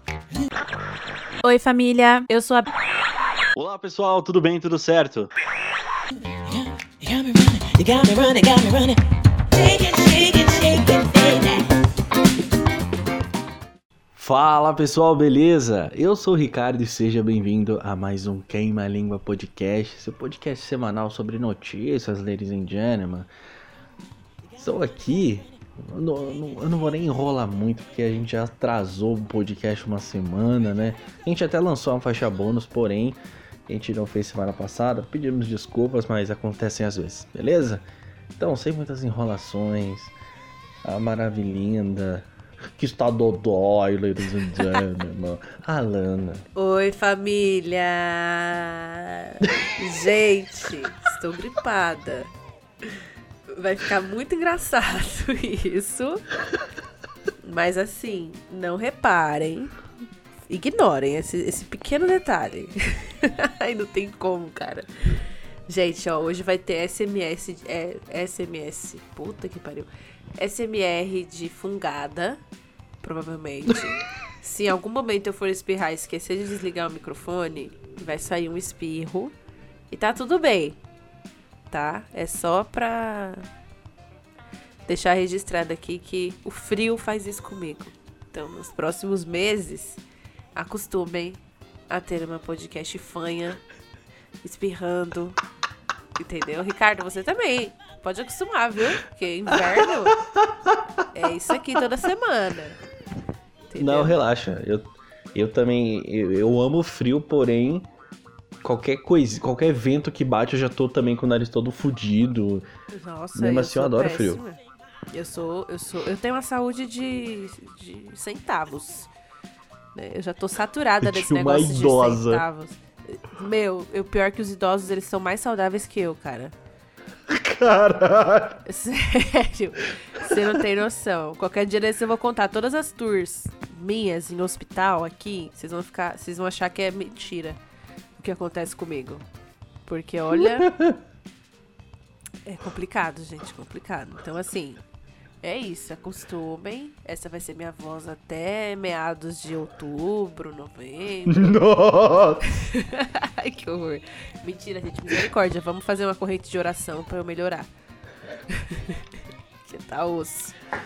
Oi, família. Eu sou a. Olá, pessoal, tudo bem? Tudo certo? Fala pessoal, beleza? Eu sou o Ricardo e seja bem-vindo a mais um Queima Língua Podcast, seu podcast semanal sobre notícias, ladies and gentlemen. Estou aqui, eu não, eu não vou nem enrolar muito porque a gente já atrasou o podcast uma semana, né? A gente até lançou uma faixa bônus, porém a gente não fez semana passada, pedimos desculpas, mas acontecem às vezes, beleza? Então, sem muitas enrolações, a maravilhinda que está dodói, ladies and gentlemen, Alana. Oi, família! Gente, estou gripada. Vai ficar muito engraçado isso. Mas assim, não reparem. Ignorem esse, esse pequeno detalhe. Ai, não tem como, cara. Gente, ó, hoje vai ter SMS. É, SMS. Puta que pariu. SMR de fungada, provavelmente. Se em algum momento eu for espirrar e esquecer de desligar o microfone, vai sair um espirro. E tá tudo bem. Tá? É só pra deixar registrado aqui que o frio faz isso comigo. Então, nos próximos meses, acostumem a ter uma podcast fanha, espirrando. Entendeu? Ricardo, você também. Pode acostumar, viu? Porque inverno é isso aqui toda semana. Entendeu? Não, relaxa. Eu, eu também. Eu, eu amo frio, porém. Qualquer coisa, qualquer vento que bate, eu já tô também com o nariz todo fudido. Nossa, Mesmo eu assim, eu adoro péssima. frio. Eu sou, eu sou, eu tenho uma saúde de, de centavos. né? Eu já tô saturada desse De uma negócio idosa. de centavos. Meu, o pior é que os idosos, eles são mais saudáveis que eu, cara. Caralho. Sério. Você não tem noção. Qualquer dia desse eu vou contar todas as tours minhas em hospital aqui. Vocês vão ficar, vocês vão achar que é mentira o que acontece comigo. Porque olha, é complicado, gente, complicado. Então assim, é isso, acostumem. Essa vai ser minha voz até meados de outubro, novembro. Nossa. Ai, que horror. Mentira, gente, misericórdia. Vamos fazer uma corrente de oração pra eu melhorar. que tá osso.